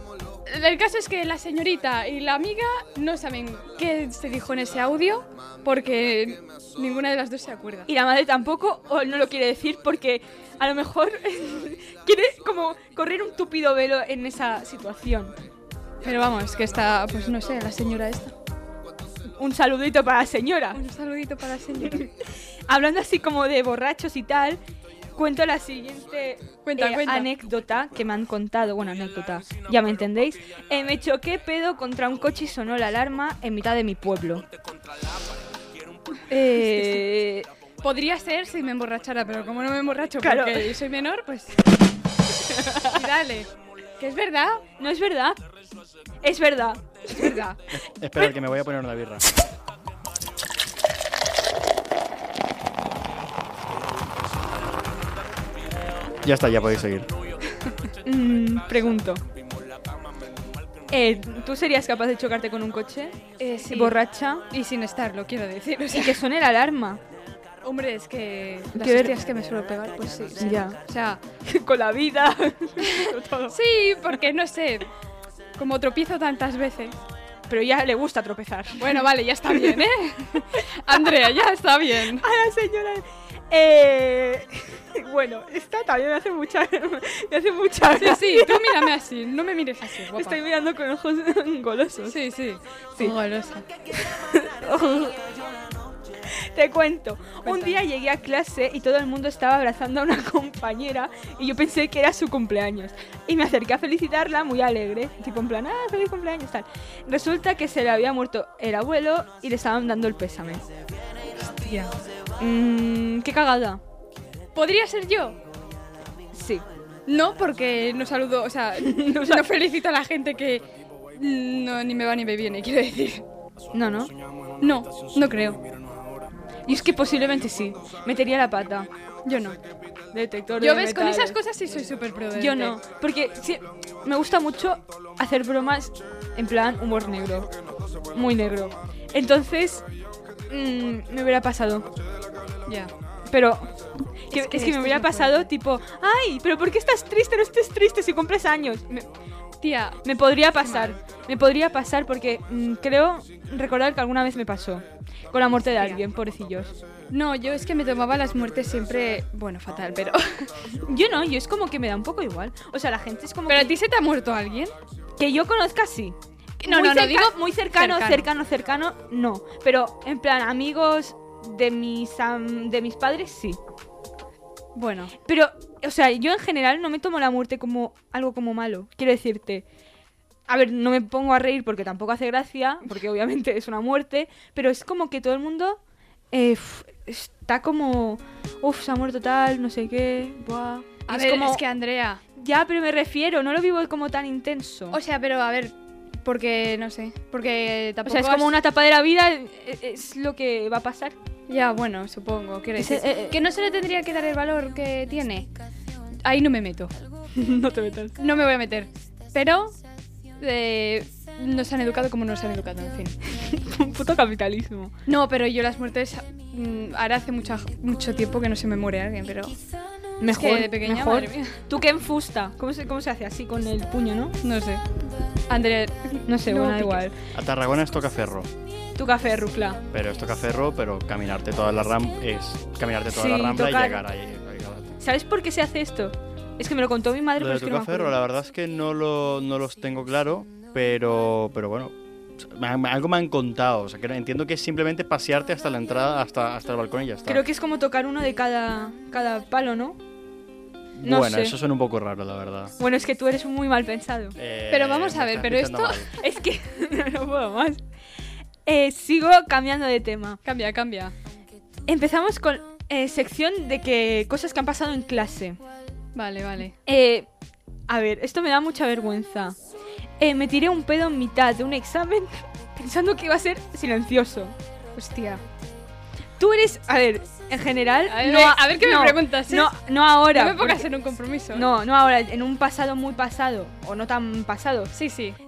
El caso es que la señorita y la amiga no saben qué se dijo en ese audio porque ninguna de las dos se acuerda. Y la madre tampoco, o no lo quiere decir porque a lo mejor quiere como correr un tupido velo en esa situación. Pero vamos, que está, pues no sé, la señora esta. Un saludito para la señora. Un saludito para la señora. Hablando así como de borrachos y tal, cuento la siguiente Cuenta, cuenta. Eh, anécdota que me han contado. Bueno, anécdota, ya me entendéis. Eh, me choqué pedo contra un coche y sonó la alarma en mitad de mi pueblo. Eh, Podría ser si me emborrachara, pero como no me emborracho Claro. porque soy menor, pues... y dale. Que es verdad, no es verdad. Es verdad. es verdad. Espera, que me voy a poner una birra. Ya está, ya podéis seguir. Mm, pregunto. Eh, ¿Tú serías capaz de chocarte con un coche? Borracha. Eh, Y sin estarlo, quiero decir. O sea, Y que suene la alarma. hombre, es que las Qué ver- hostias que me suelo pegar, pues sí. sí. Ya. O sea, con la vida. sí, porque no sé, como tropiezo tantas veces. Pero ya le gusta tropezar. Bueno, vale, ya está bien, ¿eh? Andrea, ya está bien. A la señora. Eh, bueno, esta también me hace mucha. Me hace mucha. Sí, sí, tú mírame así, no me mires así, guapa. Estoy mirando con ojos golosos. Sí, sí. Sí. Golosa. Te cuento. Un día llegué a clase y todo el mundo estaba abrazando a una compañera y yo pensé que era su cumpleaños. Y me acerqué a felicitarla muy alegre, tipo en plan, ah, feliz cumpleaños, tal. Resulta que se le había muerto el abuelo y le estaban dando el pésame. Hostia. Mmm, qué cagada. ¿Podría ser yo? Sí. No, porque Eh, no saludo, o sea, no, no felicito a la gente que mm, no, ni me va ni me viene, quiero decir. No, no. No, no creo. Y es que posiblemente sí. Metería la pata. Yo no. Detector Yo de ves, con metales. esas cosas sí soy súper prudente. Yo no, porque sí, me gusta mucho hacer bromas en plan humor negro, muy negro. Entonces, mm, me hubiera pasado, Ya. pero que- es, que que, esto me es hubiera muy pasado tipo, ay, pero ¿por qué estás triste? No estés triste si cumples años. Me, Tía, me podría pasar, me podría pasar porque mm, creo recordar que alguna vez me pasó con la muerte de alguien, pobrecillos. no, yo es que me tomaba las muertes siempre, bueno, fatal, pero... Yo no, yo es como que me da un poco igual. O sea, la gente es como ¿Pero que- a ti se te ha muerto alguien? Que yo conozca, sí. No, muy no, no, digo muy cercano, cercano, cercano. cercano, no. Pero en plan, amigos de mis, am- de mis padres, sí. Bueno, Pero, o sea, yo en general no me tomo la muerte como algo como malo. Quiero decirte. A ver, no me pongo a reír porque tampoco hace gracia, porque obviamente es una muerte, pero es como que todo el mundo eh, f- está como, uff, se ha muerto tal, no sé qué, buah. Y A es ver, como- es que Andrea. Ya, pero me refiero, no lo vivo como tan intenso. O sea, pero a ver, porque no sé. Porque O tampoco. sea, es has- como una etapa de la vida, es, es lo que va a pasar. Ya, bueno, supongo. Quiero Es- decir. eh, eh. que no se le tendría que dar el valor que tiene. Ahí no me meto. no te metas. No me voy a meter. Pero. eh, nos han educado como nos han educado, en fin. Un puto capitalismo. No, pero yo las muertes. mm, ahora hace mucha- mucho tiempo que no se me muere alguien, pero. Mejor, es que de pequeña, mejor. madre mía. ¿Tú qué enfusta? ¿Cómo se, ¿Cómo se hace? Así, con el puño, ¿no? No sé. Andrea. No sé, No bueno, da piques. igual. A Tarragona es tocaferro, Tu café, Rucla. pero es tocaferro, pero caminarte toda la rampa es caminarte toda Sí, la rambla tocar- y llegar ahí. ahí- ¿Sabes por qué se hace esto? Es que me lo contó mi madre, Lo pero de es que no me tocaferro, acuerdo. la verdad es que no, lo, no los tengo claro, pero, pero bueno, me han- algo me han contado. O sea, que entiendo que es simplemente pasearte hasta la entrada, hasta, hasta el balcón y ya está. Creo que es como tocar uno de cada, cada palo, ¿no? no bueno, sé. eso suena un poco raro, la verdad. Bueno, es que tú eres muy mal pensado. Eh, Pero vamos me a ver, estás pero pinchando esto- mal. Es que no, no puedo más. Eh, sigo cambiando de tema. Cambia, cambia. Empezamos con eh, sección de que cosas que han pasado en clase. Vale, vale. Eh, a ver, esto me da mucha vergüenza. Eh, me tiré un pedo en mitad de un examen pensando que iba a ser silencioso. Hostia. Tú eres, a ver, en general, A ver, no, a ver qué me no, preguntas, ¿eh? No, no ahora. No me pongas porque- en un compromiso. no, no ahora, en un pasado muy pasado o no tan pasado. Sí, sí.